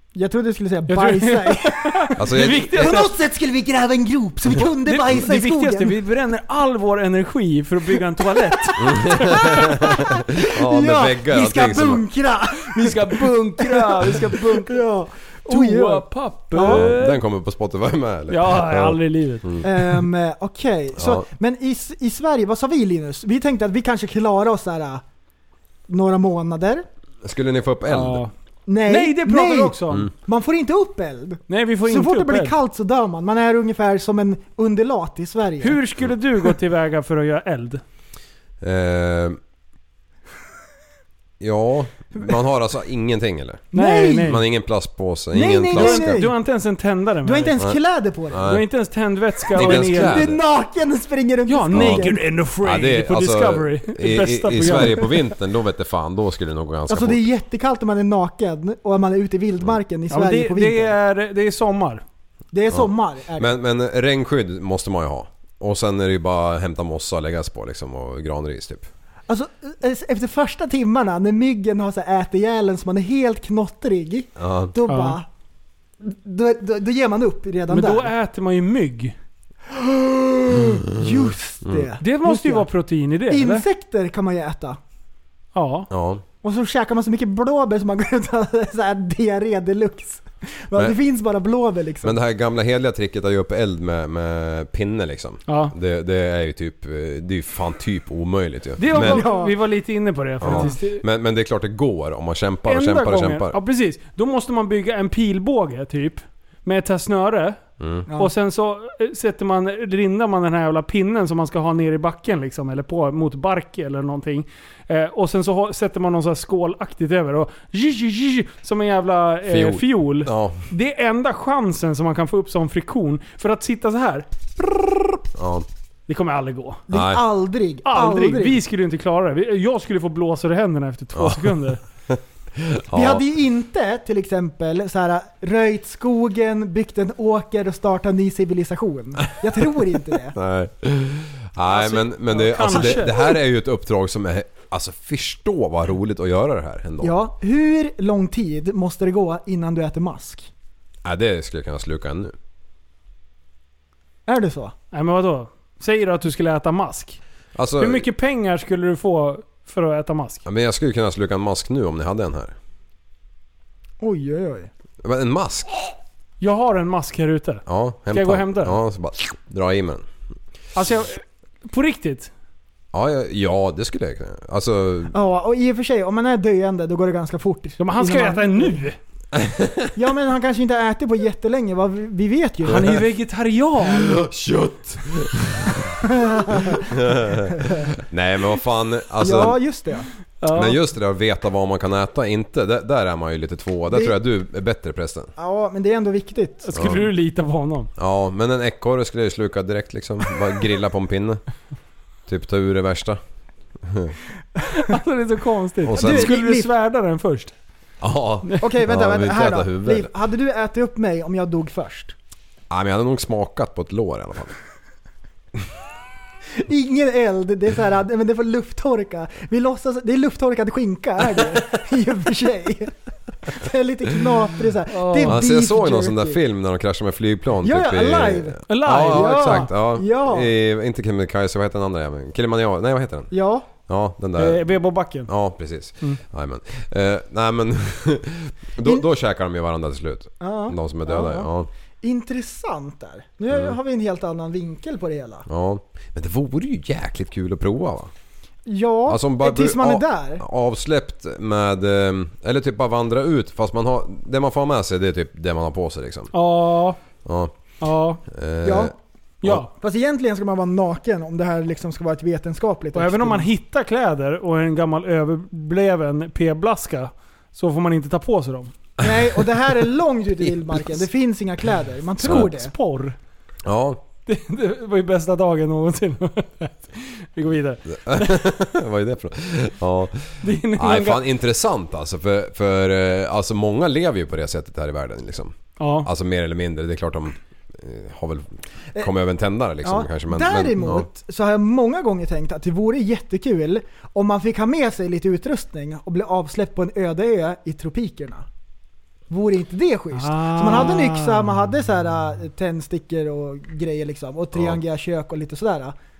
Jag trodde du skulle säga bajsa i. Alltså, Det jag- viktigaste- På något sätt skulle vi gräva en grop så vi kunde Det, bajsa det i viktigaste, skogen. vi bränner all vår energi för att bygga en toalett. ja, med ja, väggar och vi ska allting som- bunkra! Vi ska bunkra, vi ska bunkra. Oj, ja. Toapapper. Ja, Ja, den kommer på Spotify med eller? aldrig i livet. Ehm, eh, Okej, så- Ja. men i, S- i Sverige, vad sa vi Linus? Vi tänkte att vi kanske klarar oss där eh, några månader. Skulle ni få upp eld? Ja. Nej, Nej, det pratar nej. vi också Mm. om. Man får inte upp eld. Nej, vi får så inte fort det upp blir eld. kallt så dör man. Man är ungefär som en undulat i Sverige. Hur skulle du gå tillväga för att göra eld? Eh, ja, man har alltså ingenting eller? Nej! Man har ingen plastpåse, Nej, ingen nej, nej, flaska. nej. Du har inte ens en tändare med Du har inte dig. ens kläder på dig. Nej. Du har inte ens tändvätska Inte och en ens el. kläder. Du är naken och springer runt Ja, i skogen. Naked and Afraid Ja, det är, på alltså, Discovery. I, Bästa i, I programmet. Sverige på vintern, då vet det fan, då skulle det nog gå ganska Alltså fort. det är jättekallt om man är naken och om man är ute i vildmarken i Ja, men Sverige det, på det, vintern. är, det är sommar. Det är sommar. Är det. Men, men regnskydd måste man ju ha. Och sen är det ju bara att hämta mossa och läggas på liksom och granris typ. Alltså, eh, efter första timmarna när myggen har så här ätit ihjäl en så man är helt knottrig. Ja. Då Ja. bara... Då, då, då ger man upp redan Men där. då äter man ju mygg. Just det. Mm. Det Just måste ju vara protein i det, eller? Insekter kan man ju äta. Ja. Ja. Och så käkar man så mycket blåbär som man går ut och har så här diarré deluxe. Va, Men- det finns bara blåbär liksom. Men det här gamla heliga tricket att ge upp eld med, med pinne liksom. ja. Det, det är ju typ, eh, det är ju fan typ omöjligt ju. Det var, men, Ja. Vi var lite inne på det ja. faktiskt. men, men det är klart det går om man kämpar och Enda kämpar och gången, kämpar. Ja precis. Då måste man bygga en pilbåge typ. Med ett här snöre. Mm. Och sen så eh, sätter man, rindar man den här jävla pinnen som man ska ha ner i backen liksom. Eller på, mot bark eller någonting. Eh, och sen så ha, sätter man någon sån här skålaktigt över. Och, j, j, j, som en jävla eh, Fiol. fiol. Ja, Det är enda chansen som man kan få upp sån friktion. För att sitta så här. ja. Det kommer aldrig gå. det är Nej. aldrig, Aldrig. aldrig. Vi skulle inte klara det. Vi- Jag skulle få blåsor i händerna efter två sekunder. ja. Vi hade ju inte till exempel så här, röjt skogen, byggt en åker och startat en ny civilisation. Jag tror inte det. Nej. Nej men, men det, alltså det, kanske. det här är ju ett uppdrag som är... Alltså förstå vad roligt att göra det här ändå. Ja, hur lång tid måste det gå innan du äter mask? Nej, det skulle jag kunna sluka ännu. Är det så? Nej men vadå? Säger du att du skulle äta mask? Alltså, Hur mycket pengar skulle du få för att äta mask? Ja, men jag skulle kunna sluka en mask nu om ni hade en här. Oj, oj, oj. Men en mask? Jag har en mask här ute. Ja, hämta. jag gå och hämta den? Ja, så bara dra i med den. Alltså jag, på riktigt. Ja, ja, ja, det skulle jag kunna göra. Alltså... Ja, och i och för sig, om man är döende då går det ganska fort. Ja, men han ska ju Innan man- äta en nu! Ja men han kanske inte har ätit på jättelänge, vad vi- vi vet ju. Han är ju vegetarian! Kött! Nej men vad fan, alltså... ja just det. Ja. Men just det där att veta vad man kan äta inte, där, där är man ju lite två. Där Det- tror jag du är bättre prästen. Ja men det är ändå viktigt. Skulle du lita på honom? Ja, men en ekorre skulle jag ju sluka direkt liksom. Bara grilla på en pinne. Typ ta ur det värsta. Alltså det är så konstigt. Och sen- du, skulle du Liv- svärda den först? Ja. Okej vänta, Ja, vänta vilket här jävla då. huvud. Liv, hade du ätit upp mig om jag dog först? Nej men jag hade nog smakat på ett lår i alla fall. Ingen eld, det är så här, men det får lufttorka. Vi låtsas, det är lufttorkad skinka är det I och för sig. Det är lite knaprig så här. Det är Alltså jag beef såg någon sån där jerky. film när de kraschade med flygplan. Ja, typ ja, i... Alive. Alive, Ja, ja. exakt. Ja. Ja. I, inte Kebnekaise, vad heter den andra jäveln? Kilimanjaro? Nej vad heter den? Ja, Ja, den där. Eh, Vebobacken. Ja, precis. Mm. Jajamän. Eh, nej men... då, då käkar de ju varandra till slut. Ja. De som är döda Ja. ja. intressant där. Nu Mm. har vi en helt annan vinkel på det hela. ja. Men det vore ju jäkligt kul att prova va? Ja, Alltså om bara tills man är av- där. Avsläppt med... ehm, Eller typ bara vandra ut fast man har... Det man får ha med sig det är typ det man har på sig liksom. Ja. Ja. Ja. Eh, Ja. Ja. Fast egentligen ska man vara naken om det här liksom ska vara ett vetenskapligt Och även om man experiment. hittar kläder och en gammal överbleven p-blaska så får man inte ta på sig dem. Nej, och det här är långt ute i vildmarken. Det finns inga kläder. Man tror det. Skogsporr. ja. Det, det var ju bästa dagen någonsin. Vi går vidare. Vad är det för något? Ja. Det är någon Nej, gång- fan intressant alltså. För, för eh, alltså, många lever ju på det sättet här i världen liksom. Ja. Alltså mer eller mindre. Det är klart de eh, har väl kommit över en tändare liksom Ja, kanske. Men, men, Däremot så har jag många gånger tänkt att det vore jättekul om man fick ha med sig lite utrustning och bli avsläppt på en öde ö i tropikerna. Vore inte det schysst? Så man hade en yxa, man hade så här äh, tändstickor och grejer liksom. Och triangiga kök och lite sådär. ja.